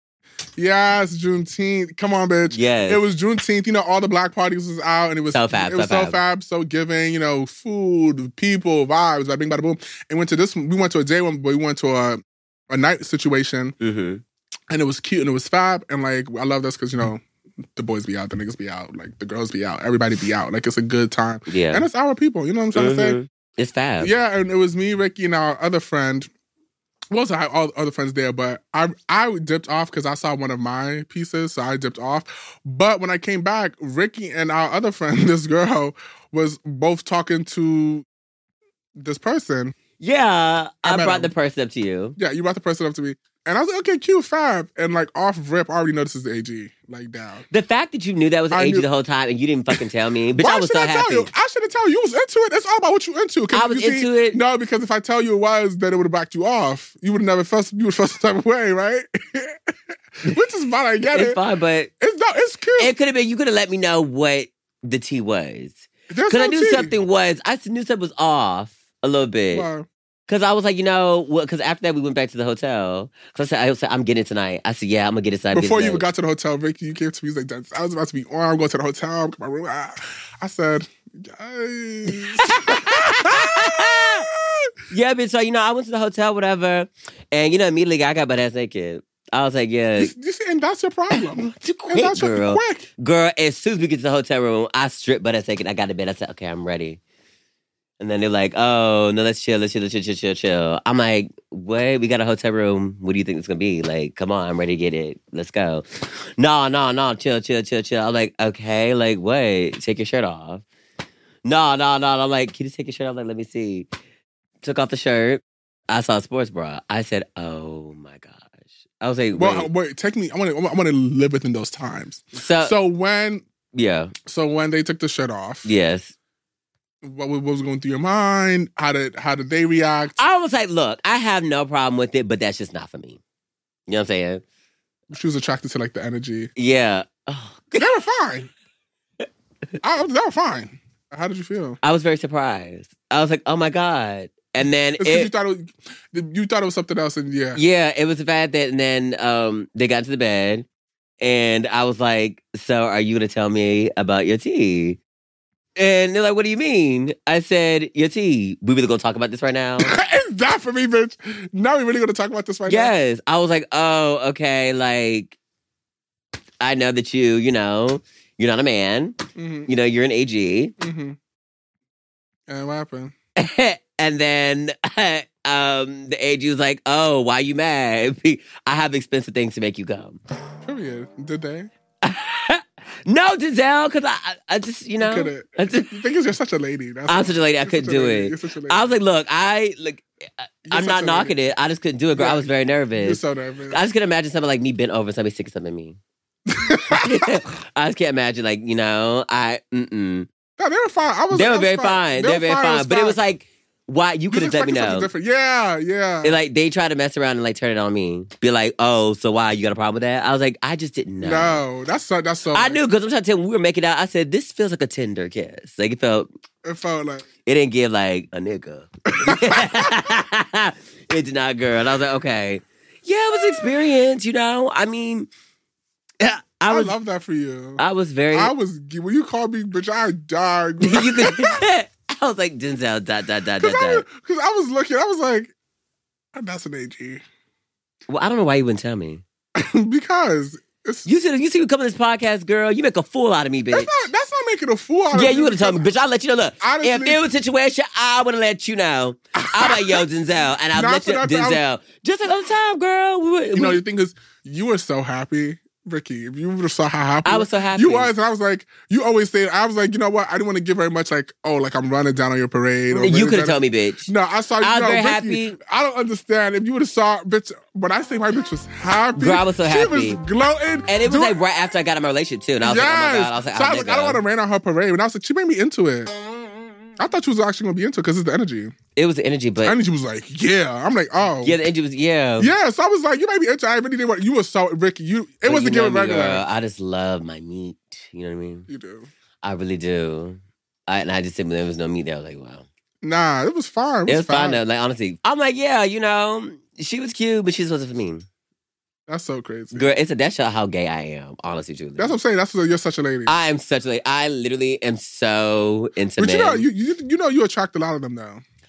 Yes, Juneteenth. Come on, bitch. Yes, It was Juneteenth. You know, all the black parties was out, and it was So fab, It was so so fab. fab, so giving. You know, food, people, vibes. Bada bing, bada boom. And went to this. We went to a day one, but we went to a a night situation, Mm-hmm. and it was cute and it was fab. And like, I love this because you know, the boys be out, the niggas be out, like the girls be out, everybody be out. Like, it's a good time, Yeah, and it's our people. You know what I'm trying to say? Mhm. it's fab. Yeah, and it was me, Ricky, and our other friend. We also had all other friends there, but I I dipped off because I saw one of my pieces, so I dipped off. But when I came back, Ricky and our other friend, this girl, was both talking to this person. Yeah, I I, met brought him. the person up to you. Yeah, you brought the person up to me, and I was like, okay, cute, fab, and like off rip, I already noticed it's the AG, like down. The fact that you knew that was I AG knew- the whole time and you didn't fucking tell me, bitch, I was so should I happy. tell you? I shouldn't tell you. You was into it. It's all about what you into. 'Cause I was you see- into it. No, because if I tell you it was, then it would have backed you off. You would have never felt you would felt some type of way, right? Which is fine. I get It's it. fine, but It's not. It's cute. it could have been. You could have let me know what the tea was. There's Because no I knew tea. something was. I knew something was off a little bit. Wow. Because I was like, you know, because after that we went back to the hotel. Because I said, I said, I'm getting it tonight. I said, yeah, I'm gonna get it tonight. I'm getting Before it you even tonight. got to the hotel, Vicky, you came to me. You was like, "That's- I was about to be on. I'm going to the hotel. I'm going to my room. Ah. I said, yes. yeah, bitch. So you know, I went to the hotel, whatever, and you know, immediately I got butt ass naked. I was like, yeah, you, you see, and that's your problem. too And quick, that's your- girl. quick. Girl, as soon as we get to the hotel room, I strip butt ass naked. I got to bed. I said, okay, I'm ready. And then they're like, oh, no, let's chill, let's chill, let's chill, chill, chill, chill. I'm like, Wait, we got a hotel room. What do you think it's gonna be? Like, come on, I'm ready to get it. Let's go. No, no, no, chill, chill, chill, chill. I'm like, okay, like, wait, take your shirt off. No, no, no. I'm like, can you take your shirt off? Like, let me see. Took off the shirt. I saw a sports bra. I said, oh my gosh. I was like, Well, wait. wait, take me. I want to. I want to live within those times. so, so when, yeah, so when they took the shirt off, yes. what, what was going through your mind? How did how did they react? I was like, look, I have no problem with it, but that's just not for me. You know what I'm saying? She was attracted to like the energy. Yeah. Oh, They were fine. I, they were fine. How did you feel? I was very surprised. I was like, oh my God. And then It's 'cause you it, thought it was, you thought it was something else, and yeah, yeah, it was the fact that, and then um, they got to the bed, and I was like, so are you going to tell me about your tea? And they're like, what do you mean? I said, your tea. We really going to talk about this right now? it's that for me, bitch. Now we really going to talk about this right now. yes. I was like, oh, okay. Like, I know that you, you know, you're not a man. Mhm, You know, you're an AG. mhm. And what happened? and then um, the AG was like, "Oh, why you mad? I have expensive things to make you come." Period. Did they? No, Giselle, because I, I just, you You know, couldn't. I just- You think it's you're such a lady? That's I'm such a lady, I couldn't do it. I was like, "Look, I like, I'm not knocking it. I just couldn't do it, girl. I was very You're nervous. so nervous. I just could imagine something like me bent over, and somebody sticking something in me. I just can't imagine, like, you know, I, mm-mm. no, they were fine. I was. they I were was very fine. They were very fine, but it was like, why you could have let me know? Different. Yeah, yeah. And, like they try to mess around and like turn it on me. Be like, oh, so why you got a problem with that? I was like, I just didn't know. no, that's so. That's so. I knew because I'm trying to tell you, when we were making out. I said this feels like a Tinder kiss. Like it felt, It felt like it didn't give like a nigga. it did not, girl. And I was like, okay, yeah, it was an experience. You know, I mean, I I, was, I, love that for you. was very. I was when you called me, bitch. I died You because could- I was like Denzel. Dot dot dot dot I, dot. was- 'cause I was looking. I was like, that's an AG Well, I don't know why you wouldn't tell me. because it's, You see, you see, you come to this podcast, girl. You make a fool out of me, bitch. that's not that's not making a fool out of Yeah, me you would have told me, because bitch. I'll let you know. Look, Honestly- if there was a situation, I would have let you know. I'm like, yo, Denzel, and I'll Not let for you, nothing, I Denzel. Just like other time, girl. We, were- You know we- the thing is, you were so happy, Ricky. If you would have saw how happy I was so happy. You was, and I was like, you always say, I was like, you know what? I didn't want to give very much, like, oh, like I'm running down on your parade. Or You could have told me, bitch. No, I saw you. I was no, very Ricky, happy. I don't understand. If you would have saw, bitch, when I say my bitch was happy, Girl, I was so she was happy. gloating. And it was doing- like right after I got in my relationship too, and I was like, oh my god, I was like, so I, I'll was like, I don't want to rain on her parade. And I was like, she made me into it. I thought she was actually going to be into it because it's the energy. It was the energy, but Energy was like, yeah. I'm like, oh. yeah, the energy was yeah. Yeah, so I was like, you made me into it. I really didn't want You were so, Ricky, you, it But wasn't you know giving me, regular. girl, I just love my meat. You know what I mean? You do. I really do. I, and I just said when there was no meat there. I was like, wow. Nah, it was fine. It was, It was fine fine. though. Like honestly, I'm like, yeah, you know, she was cute, but she just wasn't for me. That's so crazy. Girl, it's a, that's show how gay I am, honestly, truly. That's what I'm saying. That's what, you're such a lady. I am such like I literally am so into but men you know, you, you you know, you attract a lot of them now.